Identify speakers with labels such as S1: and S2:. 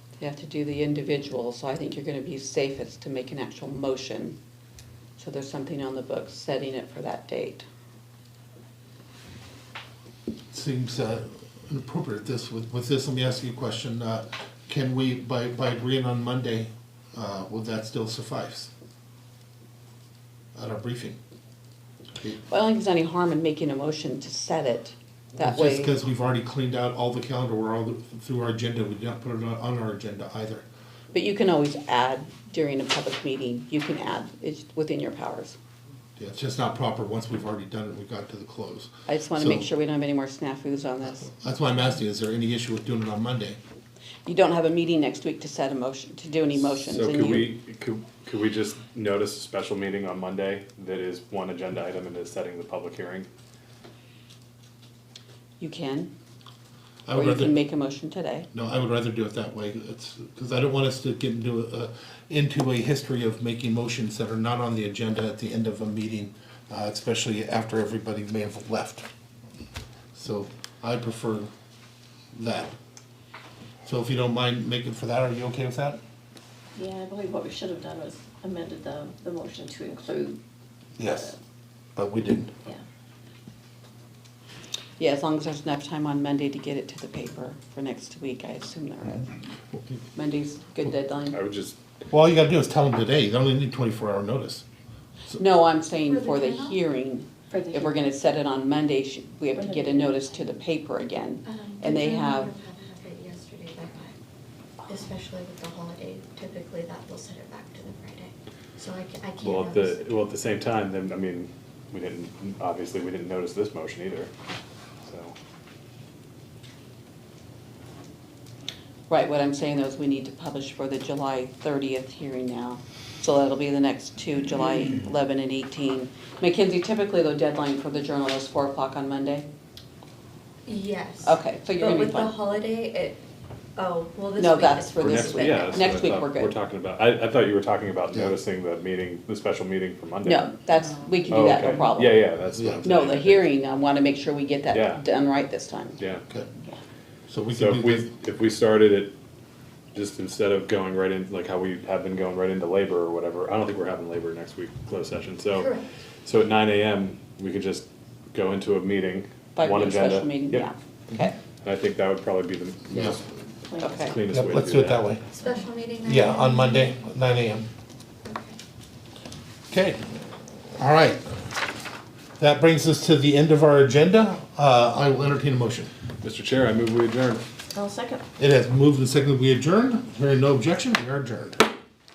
S1: They have to do the individual, so I think you're gonna be safest to make an actual motion. So there's something on the books setting it for that date.
S2: Seems uh, inappropriate this, with with this, let me ask you a question. Uh, Can we, by, by agreeing on Monday, uh, will that still suffice? At our briefing? It-
S1: Well, I don't think there's any harm in making a motion to set it that
S2: It's
S1: way.
S2: Just because we've already cleaned out all the calendar, we're all through our agenda, we did not put it on- on our agenda either.
S1: But you can always add during a public meeting, you can add, it's within your powers.
S2: Yeah, It's just not proper, once we've already done it, we got to the close.
S1: I just wanna make
S2: So-
S1: sure we don't have any more snafus on this.
S2: That's why I'm asking, is there any issue with doing it on Monday?
S1: You don't have a meeting next week to set a motion, to do any motions.
S3: So
S1: and
S3: could
S1: you-
S3: we, could, could we just notice a special meeting on Monday that is one agenda item and is setting the public hearing?
S1: You can,
S2: I
S1: or
S2: would
S1: you
S2: rather-
S1: can make a motion today.
S2: No, I would rather do it that way, it's, because I don't want us to get into a, into a history of making motions that are not on the agenda at the end of a meeting, uh, especially after everybody may have left. So I prefer that. So if you don't mind making for that, are you okay with that?
S4: Yeah, I believe what we should have done was amended the, the motion to include,
S2: Yes. But we didn't.
S4: yeah.
S1: Yeah, as long as there's enough time on Monday to get it to the paper for next week, I assume there is. Monday's good
S3: I
S1: deadline.
S3: would just,
S2: Well, all you gotta do is tell them today, you only need twenty-four hour notice.
S1: No, I'm saying
S4: For the
S1: for the
S4: panel?
S1: hearing,
S4: for the-
S1: if we're gonna set it on Monday, sh- we have to get a notice to the paper again.
S5: Um,
S1: And they
S5: the
S1: have,
S5: gentleman had it Yesterday that night, especially with the holiday, typically that will set it back to the Friday, so I ca- I can't
S3: well, at
S5: notice
S3: the,
S5: it.
S3: well, at the same time, then, I mean, we didn't, obviously, we didn't notice this motion either, so.
S1: right, what I'm saying though is we need to publish for the July thirtieth hearing now. So that'll be the next two, July eleven and eighteen. Mackenzie, typically the deadline for the journal is four o'clock on Monday?
S5: Yes.
S1: Okay, so you're
S5: But
S1: gonna be
S5: with the
S1: fine.
S5: holiday, it, oh, well, this week.
S1: No, that's
S5: it-
S1: for this
S3: next
S1: week.
S3: yeah, that's what I
S1: Next week,
S3: thought
S1: we're
S3: We're
S1: good.
S3: talking about, I, I thought you were talking about
S2: Yeah.
S3: noticing the meeting, the special meeting for Monday.
S1: No, that's, we can do
S3: Oh,
S1: that, no
S3: okay.
S1: problem.
S3: Yeah, yeah, that's what I'm
S1: No,
S3: saying.
S1: the hearing, I want to make sure we get
S3: Yeah.
S1: that done right this time.
S3: Yeah.
S2: Okay. So we
S3: So
S2: can
S3: if
S2: do
S3: we,
S2: that,
S3: if we started it, just instead of going right in, like how we have been going right into labor or whatever, I don't think we're having labor next week, closed session, so.
S5: Correct.
S3: So at nine AM, we could just go into a meeting,
S1: By
S3: one
S1: the
S3: agenda.
S1: special meeting,
S3: Yep.
S1: yeah. Okay,
S3: And I think that would probably be the
S2: Yeah.
S3: most
S4: like-
S1: okay.
S2: Yep,
S3: cleanest way to do that.
S2: let's do it that way.
S5: Special meeting. night?
S2: Yeah, on Monday, nine AM.
S5: Okay.
S2: Okay, all right. That brings us to the end of our agenda. Uh, I will entertain a motion.
S3: Mr. Chair, I move we adjourn.
S4: I'll second.
S2: It has moved and seconded we adjourn. Hearing no objection, we are adjourned.